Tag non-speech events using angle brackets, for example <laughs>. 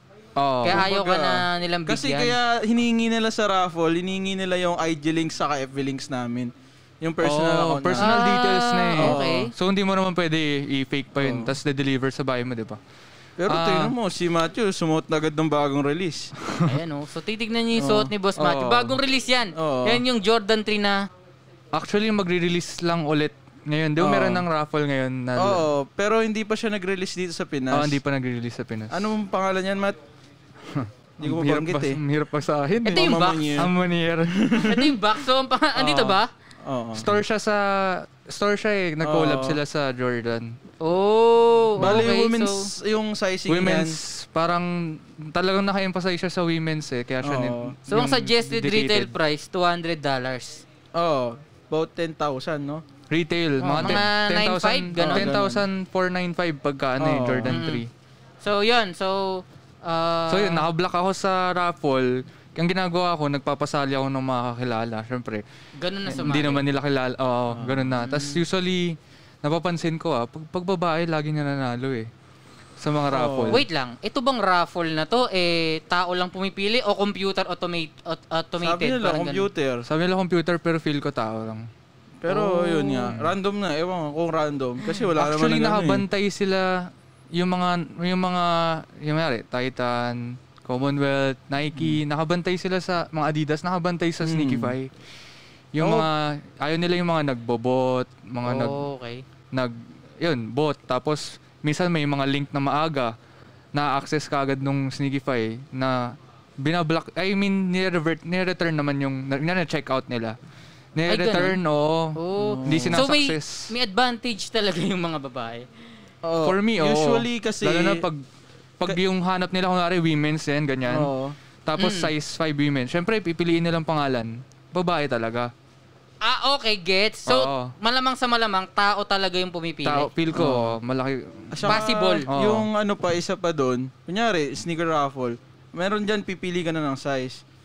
Oo. Kaya ayaw ka na nilang bigyan. Kasi kaya hinihingi nila sa raffle, hinihingi nila yung IG links saka FB links namin. Yung personal Oo, account personal Ah, details na eh. okay. So hindi mo naman pwede i-fake pa yun, tapos de-deliver sa bahay mo, di ba? namin. Pero Ah. tingnan mo, si Matthew sumuot na agad ng bagong release. Ayan oh. So titignan niyo yung suot ni Boss Matthew. Oo. Bagong release yan. Oo. Yan yung Jordan 3 na... Actually, magre-release lang ulit ngayon. Di ba Oo. meron ng raffle ngayon na Ano? Oo, pero hindi pa siya nag-release dito sa Pinas. Oh, Oo, hindi pa nag-release sa Pinas. Ano ang pangalan niyan, Matt? Hindi ko <laughs> Ang hirap mabanggit ba- eh. ang Hirap pa sa akin. Ito yung box. Mamamangya. Ang manier. Ito yung box. So, ang pa- andito ba? Oo. <laughs> store siya sa... Store siya eh. Nag-collab Oo. sila sa Jordan. Oh, Bale, okay. yung women's, So, yung sizing niyan. women's, parang talagang naka-emphasize siya sa women's eh. Kaya siya Oo. nin- so ang yung suggested retail dedicated. price, $200. Oo, oh, about 10,000, no? Retail. Oh, mga, mga 9,500, 10,000, ganon. 10,495 pagka ano eh, Oo. Jordan Mm. 3. So, yun. So, ah, So yun, nakablock ako sa raffle. Ang ginagawa ko, nagpapasali ako ng mga kakilala, syempre. ganun na Ah, sumali. Mm. Hindi naman nila kilala. Oo, Ah. ganun na. Tapos usually, napapansin ko ah, pag, pag babae, lagi niya nanalo eh. Sa mga raffle. Wait lang, ito bang raffle na to, eh, tao lang pumipili o computer automate, aut- automated? Sabi nila, Parang ganun. computer. Sabi nila computer, pero feel ko tao lang. Pero Oh. yun nga, random na. Ewan ko kung random. Kasi wala Actually, naman ano nakabantay sila yung mga, yung mga, yung mga, Titan, Commonwealth, Nike, Mm. nakabantay sila sa, mga Adidas, nakabantay sa Sneakify. Yung Oo. mga, ayaw nila yung mga nagbobot, mga nag, Oh, okay. nag yun bot tapos minsan may mga link na maaga na access kaagad nung Sneakify na binablock I mean nirevert nireturn naman yung nire-check out nila nire-return oo Oh. hindi So, may, sinasuccess may advantage talaga yung mga babae. eh. Oo. for me oo Usually kasi... lalo na pag pag yung hanap nila kunwari women's yan ganyan Oo. tapos Mm. size 5 women syempre pipiliin nilang pangalan babae talaga Ah, okay, gets. So, Oo. malamang sa malamang, tao talaga yung pumipili. tao feel ko oo, malaki At saka, Possible. Oo. Yung ano pa, isa pa doon. Kunyari, sneaker raffle. Meron dyan, pipili ka na ng size.